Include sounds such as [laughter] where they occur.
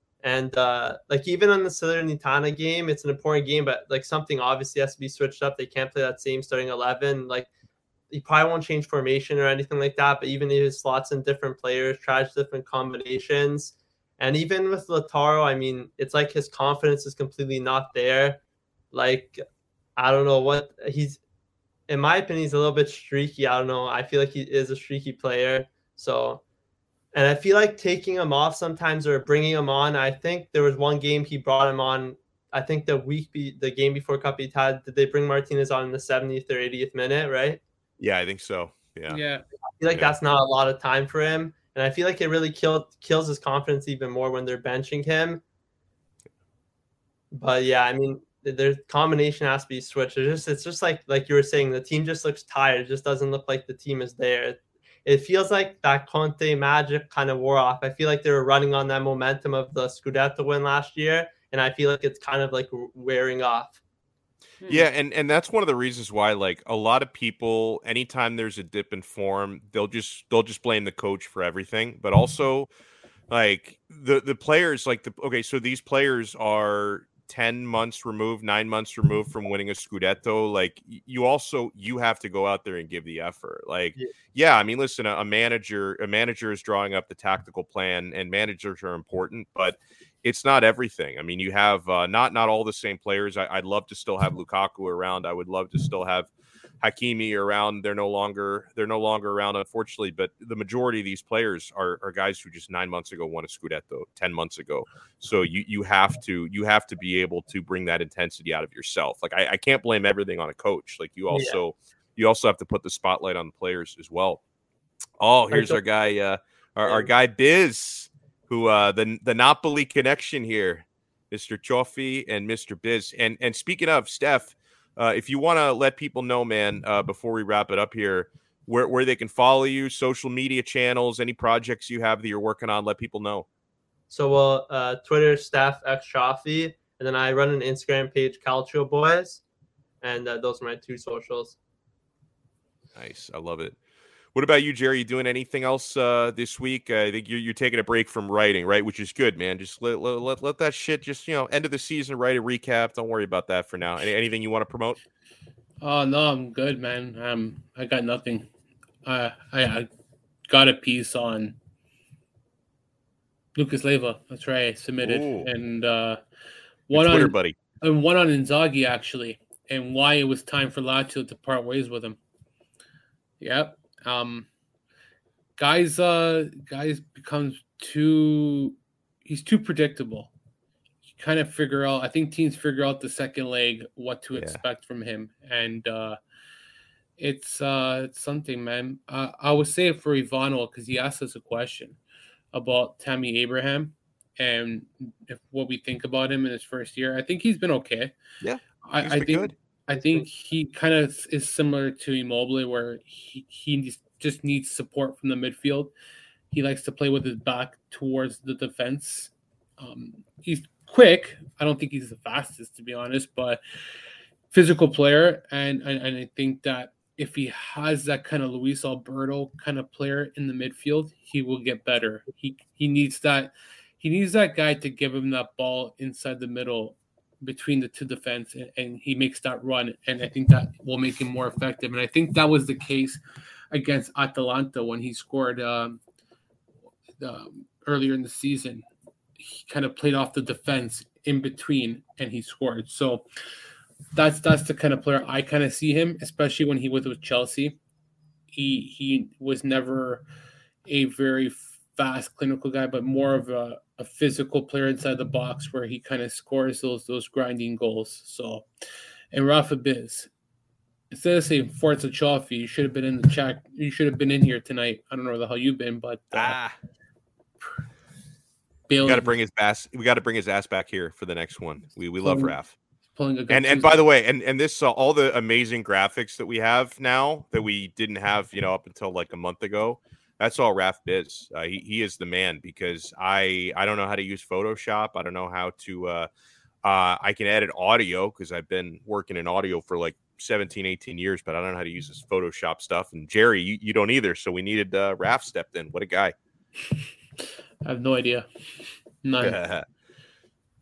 And uh, like even on the Salernitana game, it's an important game, but like something obviously has to be switched up. They can't play that same starting eleven. Like he probably won't change formation or anything like that. But even if he slots in different players, tries different combinations, and even with Lautaro, I mean, it's like his confidence is completely not there. Like I don't know what he's. In my opinion, he's a little bit streaky. I don't know. I feel like he is a streaky player. So and I feel like taking him off sometimes or bringing him on. I think there was one game he brought him on. I think the week, be, the game before Cup had, did they bring Martinez on in the 70th or 80th minute, right? Yeah, I think so. Yeah. Yeah. I feel like yeah. that's not a lot of time for him. And I feel like it really killed kills his confidence even more when they're benching him. But yeah, I mean, their combination has to be switched. It's just it's just like like you were saying, the team just looks tired. It just doesn't look like the team is there it feels like that Conte magic kind of wore off. I feel like they were running on that momentum of the Scudetto win last year, and I feel like it's kind of like wearing off. Hmm. Yeah, and and that's one of the reasons why like a lot of people anytime there's a dip in form, they'll just they'll just blame the coach for everything, but also like the the players like the okay, so these players are 10 months removed, 9 months removed from winning a scudetto, like you also you have to go out there and give the effort. Like yeah, yeah I mean listen, a, a, manager a manager is drawing up the tactical plan and managers are important, but it's not everything. I mean, you have uh, not not all the same players. I, would love to still have Lukaku around. I would love to still have Hakimi around. They're no longer they're no longer around, unfortunately. But the majority of these players are, are guys who just nine months ago won a Scudetto, ten months ago. So you you have to you have to be able to bring that intensity out of yourself. Like I, I can't blame everything on a coach. Like you also yeah. you also have to put the spotlight on the players as well. Oh, here's our guy, uh, our, our guy Biz, who uh, the the Napoli connection here, Mr. Chofi and Mr. Biz. And and speaking of Steph, uh, if you want to let people know, man, uh, before we wrap it up here, where, where they can follow you, social media channels, any projects you have that you're working on, let people know. So, well, uh, Twitter, staff X Chaffee, and then I run an Instagram page, Calcio Boys, and uh, those are my two socials. Nice. I love it. What about you, Jerry? You doing anything else uh, this week? Uh, I think you're, you're taking a break from writing, right? Which is good, man. Just let, let, let that shit just, you know, end of the season, write a recap. Don't worry about that for now. Any, anything you want to promote? Oh, no, I'm good, man. Um, I got nothing. Uh, I, I got a piece on Lucas Leiva. That's right. I submitted. Ooh. And uh, one Twitter on, buddy. And one on Inzaghi, actually, and why it was time for Lazio to part ways with him. Yep. Um, guys, uh, guys becomes too. He's too predictable. You kind of figure out. I think teams figure out the second leg what to yeah. expect from him, and uh, it's uh, it's something, man. Uh, I would say for Ivano because he asked us a question about Tammy Abraham and if what we think about him in his first year. I think he's been okay. Yeah, I, I think good. I think he kind of is similar to Immobile, where he, he just needs support from the midfield. He likes to play with his back towards the defense. Um, he's quick. I don't think he's the fastest, to be honest, but physical player. And, and, and I think that if he has that kind of Luis Alberto kind of player in the midfield, he will get better. He he needs that he needs that guy to give him that ball inside the middle between the two defense and, and, he makes that run and i think that will make him more effective. And i think that was the case against atalanta when he scored um, uh, earlier in the season. He kind of played off the defense in between and he scored. So that's that's the kind of player i kind of see him especially when he was with chelsea. He he was never a very fast clinical guy but more of a a physical player inside the box where he kind of scores those those grinding goals. So, and Rafa Biz, instead of saying Forza Chaffee, you should have been in the chat. You should have been in here tonight. I don't know where the hell you've been, but uh, ah, we got to bring his ass. We got to bring his ass back here for the next one. We we love Raf. And and by the way, and and this uh, all the amazing graphics that we have now that we didn't have, you know, up until like a month ago that's all Raf Biz. Uh, he, he is the man because I I don't know how to use Photoshop. I don't know how to. Uh, uh, I can edit audio because I've been working in audio for like 17, 18 years, but I don't know how to use this Photoshop stuff. And Jerry, you, you don't either. So we needed uh, Raf stepped in. What a guy. [laughs] I have no idea. None. [laughs]